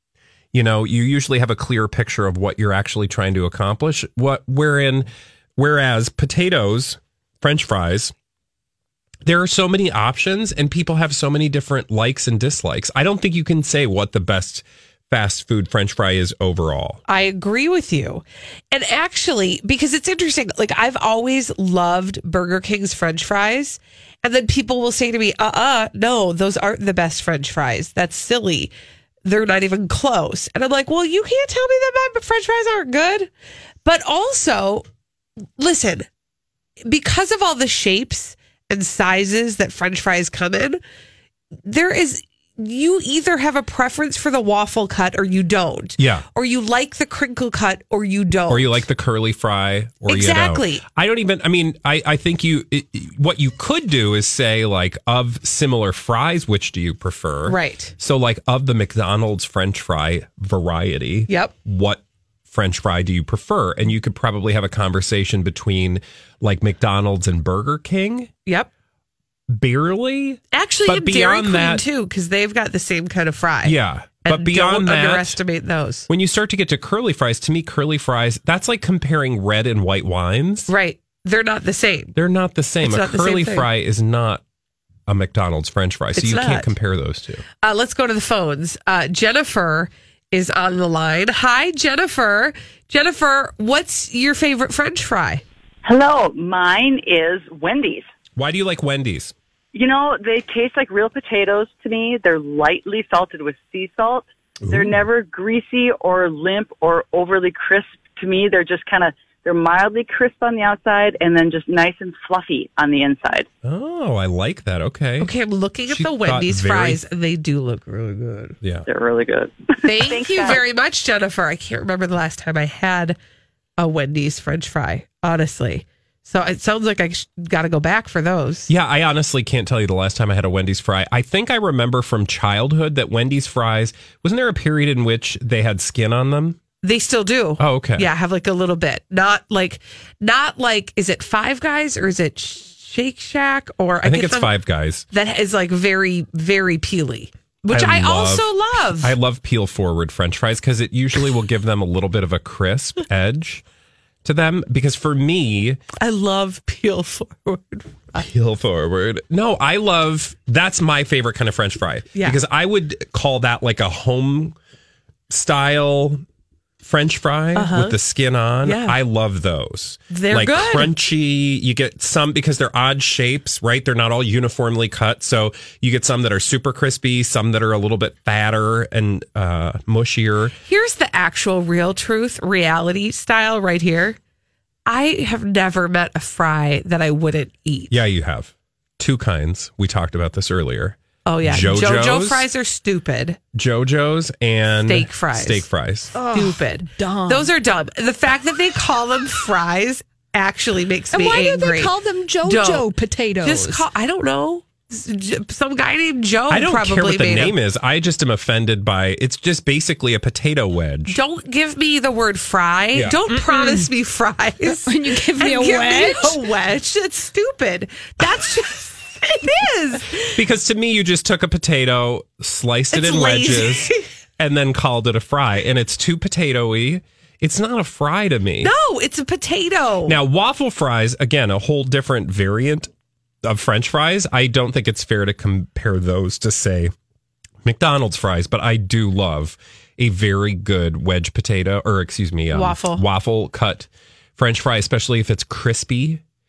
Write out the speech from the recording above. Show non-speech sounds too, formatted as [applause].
you know you usually have a clear picture of what you're actually trying to accomplish what wherein whereas potatoes french fries there are so many options and people have so many different likes and dislikes i don't think you can say what the best fast food french fry is overall I agree with you. And actually, because it's interesting, like I've always loved Burger King's french fries. And then people will say to me, uh uh no, those aren't the best french fries. That's silly. They're not even close. And I'm like, well, you can't tell me that my french fries aren't good. But also, listen, because of all the shapes and sizes that french fries come in, there is you either have a preference for the waffle cut or you don't. Yeah. Or you like the crinkle cut or you don't. or you like the curly fry or you Exactly. don't. I don't even I mean I I think you it, what you could do is say like of similar fries which do you prefer? Right. So like of the McDonald's french fry variety. Yep. What french fry do you prefer? And you could probably have a conversation between like McDonald's and Burger King Yep. barely. Actually, But and Dairy beyond Queen that- too, because they've got the same kind of fry. Yeah. And but beyond don't that underestimate those. when you start to get to curly fries, to me curly fries that's like comparing red and white wines. Right. They're not the same. They're not the same. It's a not the same curly thing. fry is not a McDonald's French fry, so It's you can't not. compare those two. Uh, let's go to the phones. Uh, Jennifer is on the line. Hi, Jennifer. Jennifer, what's your favorite French fry? Hello, mine is Wendy's. Why do you like Wendy's? You know, they taste like real potatoes to me. They're lightly salted with sea salt. They're never greasy or limp or overly crisp to me. They're just kind of they're mildly crisp on the outside and then just nice and fluffy on the inside. Oh, I like that. Okay. Okay, I'm looking at She the thought Wendy's very- fries, and they do look really good. Yeah. They're really good. Thank you guys. very much, Jennifer. I can't remember the last time I had a Wendy's French fry, honestly. So it sounds like I got to go back for those. Yeah, I honestly can't tell you the last time I had a Wendy's fry. I think I remember from childhood that Wendy's fries wasn't there a period in which they had skin on them? They still do. Oh, okay. Yeah, have like a little bit. Not like, not like, is it Five Guys or is it Sh- Shake Shack or I think get it's some Five Guys. that is like very very peely, which I I, love- also love. I love peel forward french fries because it usually will give them a little bit of a crisp [laughs] edge to them. Because for me, I love peel forward. peel forward. No, I love that's my favorite kind of french fry. Yeah. Because I would call that like a home style french fry with the skin on. Uh-huh. Yeah. I love those. They're like good. crunchy. You get some because they're odd shapes, right? They're not all uniformly cut. So you get some that are super crispy, some that are a little bit fatter and uh, mushier. Here's the actual real truth, reality style right here. I have never met a fry that I wouldn't eat. Yeah, you have two kinds. We talked about this earlier. Oh yeah, JoJo's? JoJo fries are stupid. JoJo's and Steak fries. Oh, Steak fries. stupid. dumb. Those are dumb. The fact that they call them fries actually makes And me why angry. do they call them JoJo Don't. potatoes? Just call. I don't know. S- J- Some guy named Joe. I don't probably care what the made name them. is. I just am offended by it's just basically a potato [laughs] wedge. Don't give me the word fry. Yeah. Don't promise me fries. [laughs] When you give me And a wedge? me a wedge. It's stupid. That's [laughs] just. It is. Because to me, you just took a potato, sliced it It's in lazy. wedges, [laughs] and then called it a fry. And it's too potatoy. It's not a fry to me. No, it's a potato. Now, waffle fries, again, a whole different variant of French fries. I don't think it's fair to compare those to, say, McDonald's fries, but I do love a very good wedge potato, or excuse me, um, Waffle. waffle cut French fry, especially if it's crispy